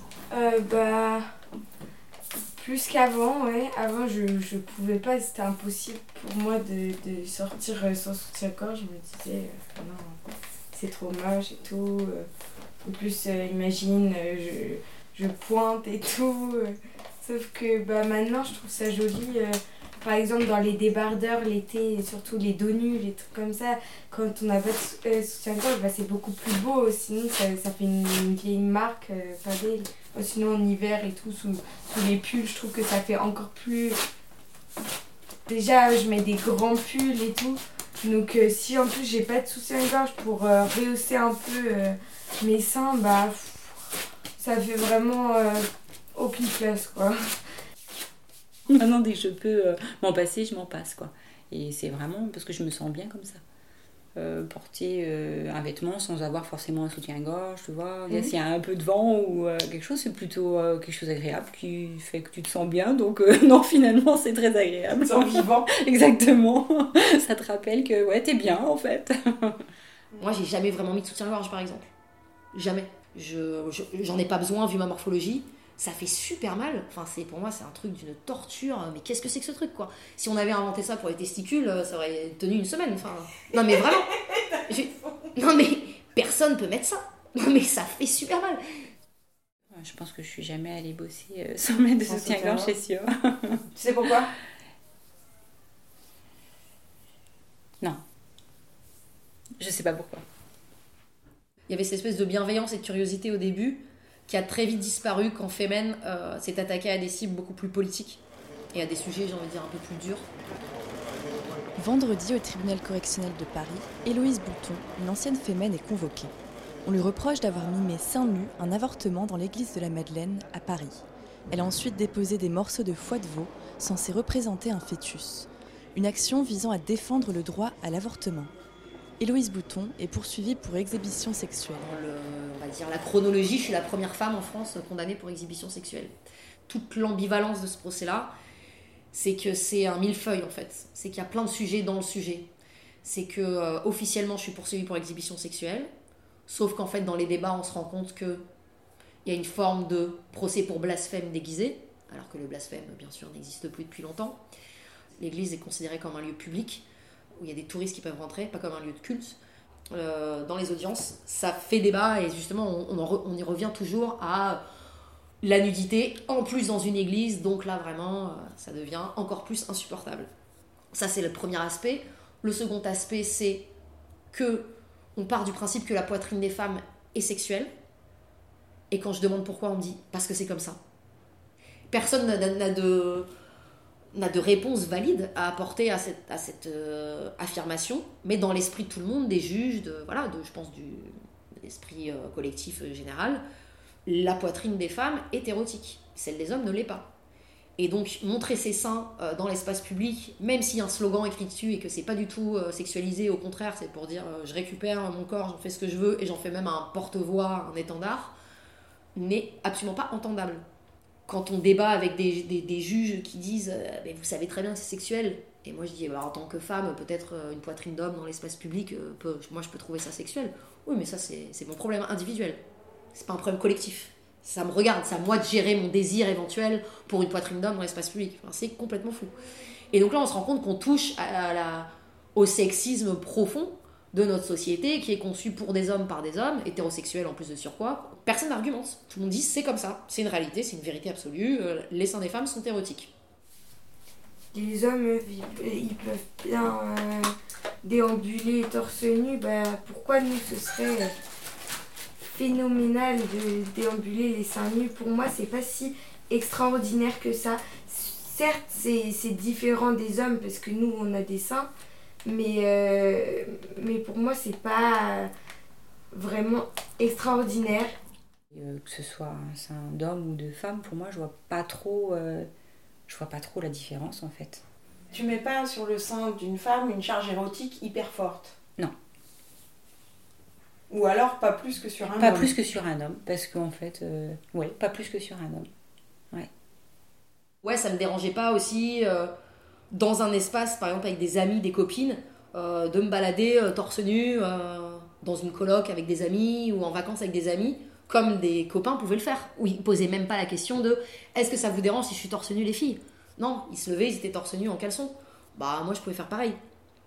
Euh, bah, plus qu'avant, ouais. Avant, je, je pouvais pas, c'était impossible pour moi de, de sortir euh, sans soutien-gorge. Je me disais, euh, non, c'est trop moche et tout. euh. En plus, imagine, je, je pointe et tout. Sauf que bah, maintenant, je trouve ça joli. Par exemple, dans les débardeurs l'été, surtout les dos nus, les trucs comme ça, quand on n'a pas de euh, soutien-gorge, bah, c'est beaucoup plus beau. Sinon, ça, ça fait une, vieille marque, euh, pas belle. Euh, Sinon, en hiver et tout, sous, sous les pulls, je trouve que ça fait encore plus. Déjà, je mets des grands pulls et tout. Donc, euh, si en plus j'ai pas de soutien-gorge pour euh, rehausser un peu mes seins, bah. ça fait vraiment aucune place, quoi. Maintenant, dès que je peux euh, m'en passer, je m'en passe, quoi. Et c'est vraiment parce que je me sens bien comme ça. euh, porter euh, un vêtement sans avoir forcément un soutien-gorge, tu vois. Mhm. S'il y a un peu de vent ou euh, quelque chose, c'est plutôt quelque chose d'agréable qui fait que tu te sens bien. Donc, non, finalement, c'est très agréable. Sans vivant. Exactement. Ça te rappelle que, ouais, t'es bien en fait. Moi, j'ai jamais vraiment mis de soutien-gorge, par exemple. Jamais. Je, je- j'en ai pas besoin vu ma morphologie. Ça fait super mal. Enfin, c'est pour moi, c'est un truc d'une torture. Mais qu'est-ce que c'est que ce truc, quoi? Si on avait inventé ça pour les testicules, euh, ça aurait tenu une semaine. Enfin, non, mais vraiment. Non, mais personne peut mettre ça. Non, mais ça fait super mal. Je pense que je suis jamais allée bosser euh, sans mettre de soutien-gorge, c'est soutien-gorge. sûr. Tu sais pourquoi? Je sais pas pourquoi. Il y avait cette espèce de bienveillance et de curiosité au début qui a très vite disparu quand Femen euh, s'est attaqué à des cibles beaucoup plus politiques et à des sujets, j'ai envie dire, un peu plus durs. Vendredi, au tribunal correctionnel de Paris, Héloïse Bouton, une ancienne fémène, est convoquée. On lui reproche d'avoir mimé seins nus un avortement dans l'église de la Madeleine, à Paris. Elle a ensuite déposé des morceaux de foie de veau censés représenter un fœtus. Une action visant à défendre le droit à l'avortement. Héloïse Bouton est poursuivie pour exhibition sexuelle. On va dire la chronologie, je suis la première femme en France condamnée pour exhibition sexuelle. Toute l'ambivalence de ce procès-là, c'est que c'est un millefeuille en fait. C'est qu'il y a plein de sujets dans le sujet. C'est que euh, officiellement, je suis poursuivie pour exhibition sexuelle, sauf qu'en fait, dans les débats, on se rend compte que il y a une forme de procès pour blasphème déguisé, alors que le blasphème, bien sûr, n'existe plus depuis longtemps. L'église est considérée comme un lieu public où il y a des touristes qui peuvent rentrer, pas comme un lieu de culte. Euh, dans les audiences, ça fait débat et justement on, y revient toujours à la nudité, en plus dans une église, donc là vraiment euh, ça devient encore plus insupportable. Ça c'est le premier aspect. Le second aspect c'est que on part du principe que la poitrine des femmes est sexuelle. Et quand je demande pourquoi, on me dit parce que c'est comme ça. Personne n'a de, n'a de réponse valide à apporter à cette, euh, affirmation, mais dans l'esprit de tout le monde, des juges, voilà, je pense de l'esprit euh, collectif euh, général, la poitrine des femmes est érotique, celle des hommes ne l'est pas. Et donc montrer ses seins dans l'espace public, même a un slogan écrit dessus et que c'est pas du tout sexualisé, au contraire, c'est pour dire je récupère mon corps, j'en fais ce que je veux et j'en fais même un porte-voix, un étendard, n'est absolument pas entendable quand on débat avec des, juges qui disent euh, vous savez très bien que c'est sexuel et moi je dis bah, en tant que femme peut-être euh, une poitrine d'homme dans l'espace public euh, moi je peux trouver ça sexuel oui mais ça c'est mon problème individuel. C'est pas un problème collectif. Ça me regarde c'est à moi de gérer mon désir éventuel pour une poitrine d'homme dans l'espace public. C'est complètement fou. Et donc là on se rend compte qu'on touche au sexisme profond de notre société qui est conçue pour des hommes par des hommes, hétérosexuels en plus de surcroît. Personne n'argumente. Tout le monde dit c'est comme ça, c'est une réalité, c'est une vérité absolue, euh, les seins des femmes sont érotiques. Les hommes, ils, peuvent bien euh, déambuler torse nu. Bah, pourquoi nous, ce serait phénoménal de déambuler les seins nus? Pour moi, c'est pas si extraordinaire que ça. Certes, c'est différent des hommes parce que nous, on a des seins. Mais, euh, mais pour moi, c'est pas vraiment extraordinaire. Euh, que ce soit un sein d'homme ou de femme, pour moi, je vois pas trop, euh, je vois pas trop la différence en fait. Tu mets pas sur le sein d'une femme une charge érotique hyper forte? Non. Ou alors pas plus que sur un Pas homme. plus que sur un homme, parce qu'en fait, euh, ouais, pas plus que sur un homme. Ouais, ça me dérangeait pas aussi euh, dans un espace, par exemple avec des amis, des copines, euh, de me balader euh, torse nu euh, dans une coloc avec des amis ou en vacances avec des amis, comme des copains pouvaient le faire. Où ils posaient même pas la question de est-ce que ça vous dérange si je suis torse nu les filles? Non, ils se levaient, ils étaient torse nu en caleçon. Bah moi je pouvais faire pareil.